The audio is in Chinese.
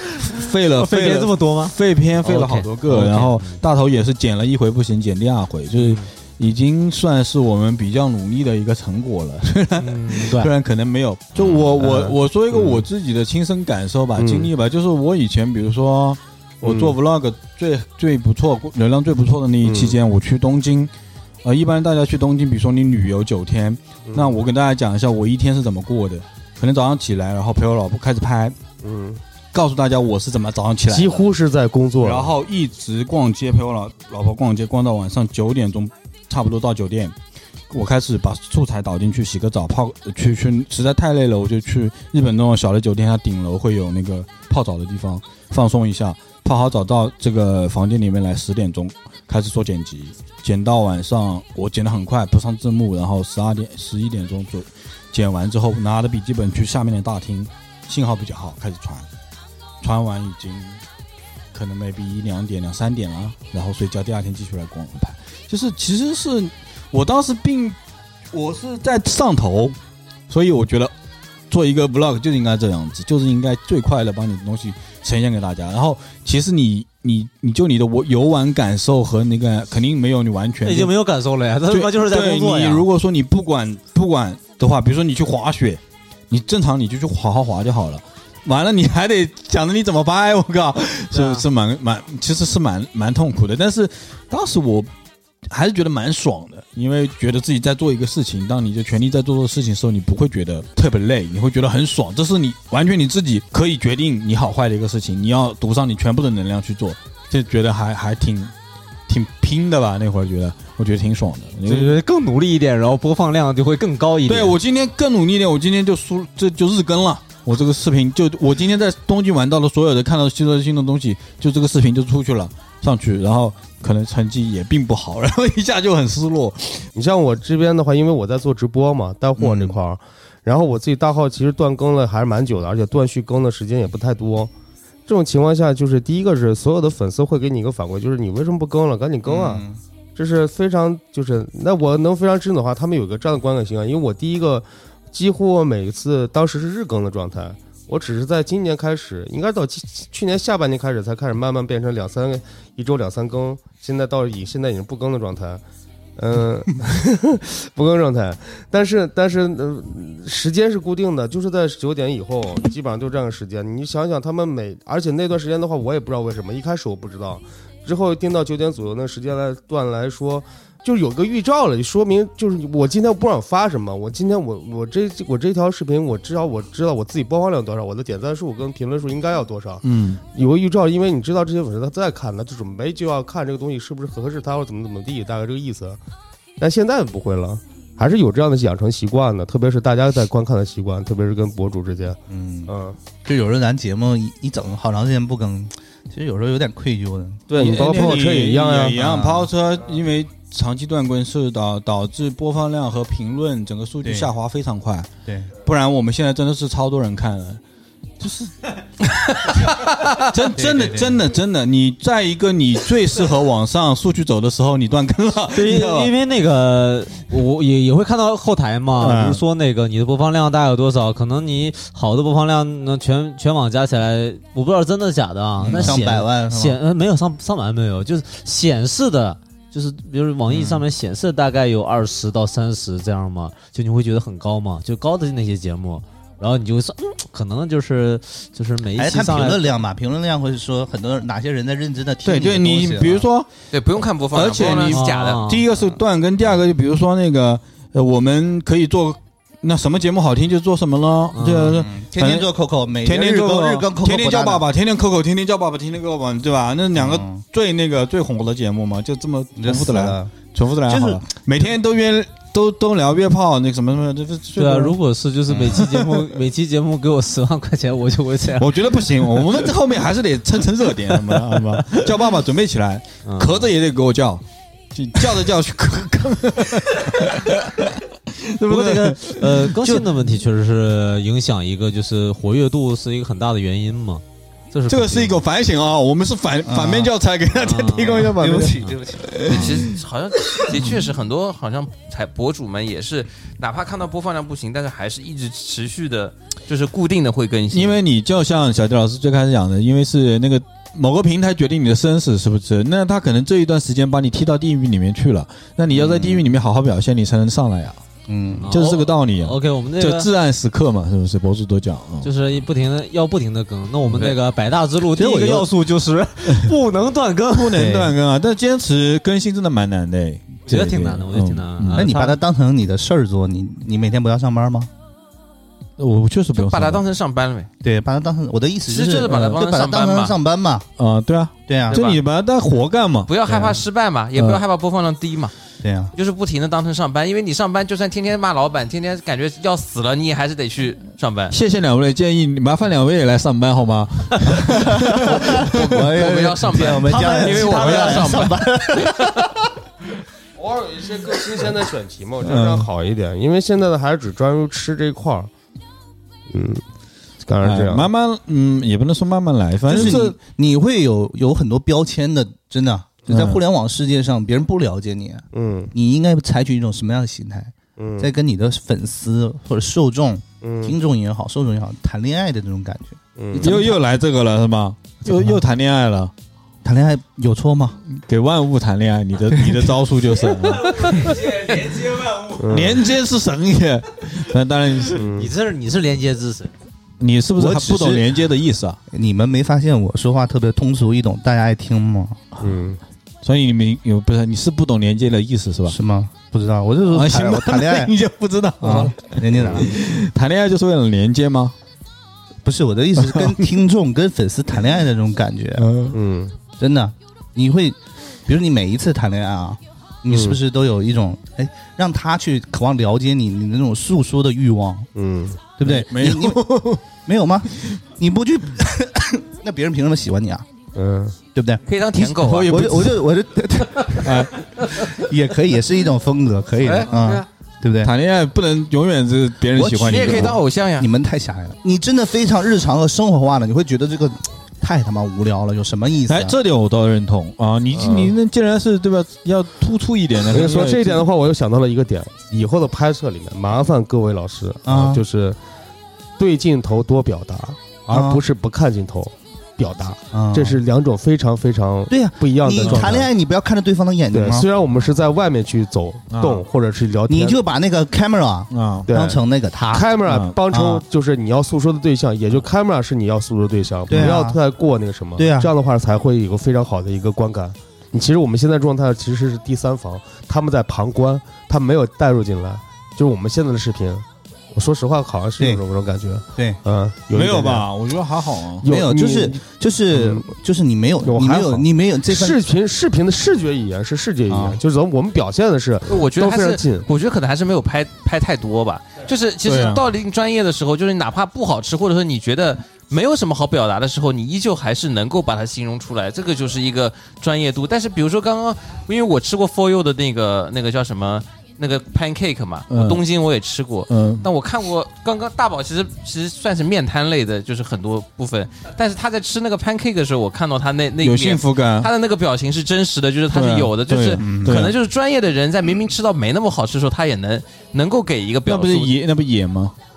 费了分费别了这么多吗？废片废了 OK，好多个 OK 然后大头也是剪了一回不行，剪第二回，嗯就是已经算是我们比较努力的一个成果了。 嗯，对嗯呃虽，然可能没有，就我我我说一个我自己的亲身感受吧，嗯经历吧，就是我以前比如说我做嗯 vlog 最最不错流量最不错的那一期间，嗯我去东京，呃，一般大家去东京，比如说你旅游九天，嗯那我跟大家讲一下我一天是怎么过的，可能早上起来，然后陪我老婆开始拍，嗯，告诉大家我是怎么早上起来的，几乎是在工作，然后一直逛街，陪我老老婆逛街，逛到晚上九点钟，差不多到酒店，我开始把素材导进去，洗个澡，泡去去，实在太累了，我就去日本那种小的酒店，它顶楼会有那个泡澡的地方，放松一下，泡好澡到这个房间里面来，十点钟开始做剪辑，剪到晚上，我剪得很快，不上字幕，然后十二点十一点钟左剪完之后，拿着笔记本去下面的大厅，信号比较好，开始传，传完已经可能 maybe 一两点、两三点了，然后睡觉，第二天继续来逛拍，就是其实是我当时并我是在上头，所以我觉得做一个 vlog 就应该这样子，就是应该最快的把你的东西呈现给大家。然后其实你你你就你的我游玩感受和那个肯定没有你完全那已经没有感受了呀，他对他妈就是在对工作你呀。如果说你不管不管的话，比如说你去滑雪，你正常你就去好好滑就好了。完了，你还得想着你怎么拍，我靠，对啊是是蛮蛮，其实是蛮蛮痛苦的。但是当时我还是觉得蛮爽的，因为觉得自己在做一个事情，当你就全力在做这个事情的时候，你不会觉得特别累，你会觉得很爽。这是你完全你自己可以决定你好坏的一个事情，你要赌上你全部的能量去做，就觉得还还挺挺拼的吧。那会儿觉得，我觉得挺爽的。就就是更努力一点，然后播放量就会更高一点。对我今天更努力一点，我今天就输，这就日更了。我这个视频就我今天在东京玩到了所有的看到新的新的东西，就这个视频就出去了，上去，然后可能成绩也并不好，然后一下就很失落。你像我这边的话，因为我在做直播嘛，带货嗯这块儿，然后我自己大号其实断更了还是蛮久的，而且断续更的时间也不太多。这种情况下，就是第一个是所有的粉丝会给你一个反馈，就是你为什么不更了？赶紧更嗯啊！这是非常就是那我能非常知道的话，他们有一个这样的观感性啊，因为我第一个几乎我每一次当时是日更的状态，我只是在今年开始，应该到去去年下半年开始才开始慢慢变成两三一周两三更，现在到已现在已经不更的状态，嗯、 不更状态，但是但是、呃、时间是固定的，就是在九点以后，基本上就这样的时间。你想想，他们每而且那段时间的话，我也不知道为什么，一开始我不知道，之后定到九点左右那时间来段来说，就是有个预兆了，就说明就是我今天不管发什么，我今天我我这我这条视频，我至少我知道我自己播放量多少，我的点赞数跟评论数应该要多少，嗯，有个预兆，因为你知道这些粉丝他在看，他就准备就要看这个东西是不是合适他或者怎么怎么地，大概这个意思。但现在不会了，还是有这样的养成习惯的，特别是大家在观看的习惯，特别是跟博主之间，嗯，嗯，就有时候咱节目一一整好长时间不更，其实有时候有点愧疚的。对你包括跑车也一样呀一样啊跑车因为长期断更是导导致播放量和评论整个数据对下滑非常快，对，不然我们现在真的是超多人看了。就是真真的对对真的真的，你在一个你最适合往上数据走的时候，你断更了，对， 你因知道吧因为那个我也也会看到后台嘛，嗯比如说那个你的播放量大概有多少？可能你好的播放量那全全网加起来，我不知道真的假的啊。嗯那上显百万是显吧？呃没有上上百万没有，就是显示的，就是比如网易嗯上面显示大概有二十到三十这样嘛，就你会觉得很高嘛，就高的那些节目，然后你就会算，嗯，可能就是就是每一哎还是期哎看评上来论量吧，评论量会说很多哪些人在认真的听对对，你你的东西啊比如说对，不用看播放量，而且播放量你是假的，啊第一个是断更，第二个就比如说那个，呃，我们可以做那什么节目好听就做什么咯，啊嗯就是嗯天天做 Coco，每天天日做更 Coco，日更 Coco，天天叫爸爸，爸，天天 Coco，天天叫爸爸，天天 Coco，对吧？那两个嗯最那个最红的节目嘛，就这么你重就复死的来，了。重复的来就是好了。每天都约都都聊约炮，那个什么什么，这这这对啊，如果是就是每期节目每期节目给我十万块钱，我就会这样。 我觉得不行，我们这后面还是得蹭蹭热点，什么的，好吧？叫爸爸准备起来，咳着也得给我叫，就叫着叫去 咳咳，不对不过对这？个 呃更新的问题确实是影响一个就是活跃度是一个很大的原因嘛，这是这个是一个反省啊，我们是反啊反面教材，给大家提供一下反面。起，对不起，其实好像的确是很多，好像才博主们也是，哪怕看到播放量不行，但是还是一直持续的，就是固定的会更新。因为你就像小迪老师最开始讲的，因为是那个某个平台决定你的生死，是不是？那他可能这一段时间把你踢到地狱里面去了，那你要在地狱里面好好表现，你才能上来呀、嗯，啊就是这个道理啊。 OK，我们那就个至暗时刻嘛，是不是？博主都讲啊，嗯就是一不停的要不停的更。那我们对那个百大之路第其实一我个觉得要素就是 不能断更，不不能断。更啊，但坚持更新真的蛮难的。嗯我觉得挺难的我觉得挺难的啊那你把它当成你的事儿做，你你每天不要上班吗？我确实不就用把上它班当成上班了呗。对，把它当成我的意思其实是就是把它嗯当就成把它上班当嘛成上班嘛，啊、对啊，对呀对，就你把它当活干嘛，。不要害怕失败嘛，也不要害怕播放量低嘛，对啊呀，就是不停的当成上班，因为你上班就算天天骂老板，天天感觉要死了，你也还是得去上 班谢谢两位的建议，麻烦两位也来上班好吗？我们要上班，我们因为我们要上班。偶尔有一些更新鲜的选题嗯嘛，我觉得这样好一点，因为现在的还是只专注吃这一块儿，嗯，当然这样，哎慢慢，嗯，也不能说慢慢来，反就正是这你你会有有很多标签的，真的就在嗯互联网世界上，别人不了解你，嗯你应该采取一种什么样的心态，嗯，在跟你的粉丝或者受众、嗯听众也好、受众也好谈恋爱的这种感觉。嗯又又来这个了是吗？又又谈恋爱了，谈恋爱有错吗？给万物谈恋爱，你的你的招数就是、啊、嗯连接是神也。但当然，嗯你这是你是连接知识，你是不是我还只是不懂连接的意思啊？你们没发现我说话特别通俗易懂，大家爱听吗？嗯，所以你们有不是你是不懂连接的意思是吧？是吗？不知道，我就说啊，行谈吧我，谈恋那爱你就不知道啊 啊。，人家哪？谈恋爱就是为了连接吗？不是我的意思是跟听众、跟粉丝谈恋爱的这种感觉，嗯，嗯真的，你会，比如你每一次谈恋爱啊，你是不是都有一种哎，让他去渴望了解你，你那种诉说的欲望，嗯对不对？没有你你 没有吗？你不去， 那别人凭什么喜欢你啊？嗯对不对？可以当舔狗啊，我就我就我就， 哎也可以，也是一种风格，可以的哎，对啊啊，，对不对？谈恋爱不能永远是别人喜欢你你的。也可以当偶像呀你。们太狭隘了，你真的非常日常和生活化了，你会觉得这个太他妈无聊了，有什么意思啊？哎，这点我倒认同啊！你嗯你那既然是对吧，要突出一点的。我跟你说要这一点的话，我又想到了一个点，以后的拍摄里面，麻烦各位老师啊就是对镜头多表达，而不是不看镜头表达，啊这是两种非常非常对呀不一样的你状态。谈恋爱，你不要看着对方的眼睛啊对，吗？虽然我们是在外面去走啊动或者是聊天，你就把那个 camera 啊，对当成那个他， camera 啊帮成啊就是你要诉说的对象，也就 camera 是你要诉说的对象，不嗯对啊要太过那个什么，对啊这样的话才会有一个非常好的一个观感。你其实我们现在状态其实是第三方，他们在旁观，他没有带入进来，就是我们现在的视频。我说实话，好像是有种有种感觉，对，嗯，有一没有点点？吧？我觉得还好啊。有没有你就是就是嗯就是你没有有你没还好有你没有这份视频视频的视觉语言是视觉语啊言，就是我们表现的是我觉都得还非常是，近。我觉得可能还是没有拍拍太多吧。就是其对实啊到了一定专业的时候，就是哪怕不好吃，或者说你觉得没有什么好表达的时候，你依旧还是能够把它形容出来，这个就是一个专业度。但是比如说刚刚，因为我吃过 For You 的那个那个叫什么那个 pancake 嘛，嗯我东京我也吃过，嗯，但我看过刚刚大宝其实其实算是面摊类的，就是很多部分。但是他在吃那个 pancake 的时候，我看到他那那有一幸面，福感他。的那个表情是真实的，就是他啊对啊是有的，就对是嗯对啊可能就是专业的人在明明吃到没那么好吃的时候，他也能能够给一个那表不述是。野那不野吗？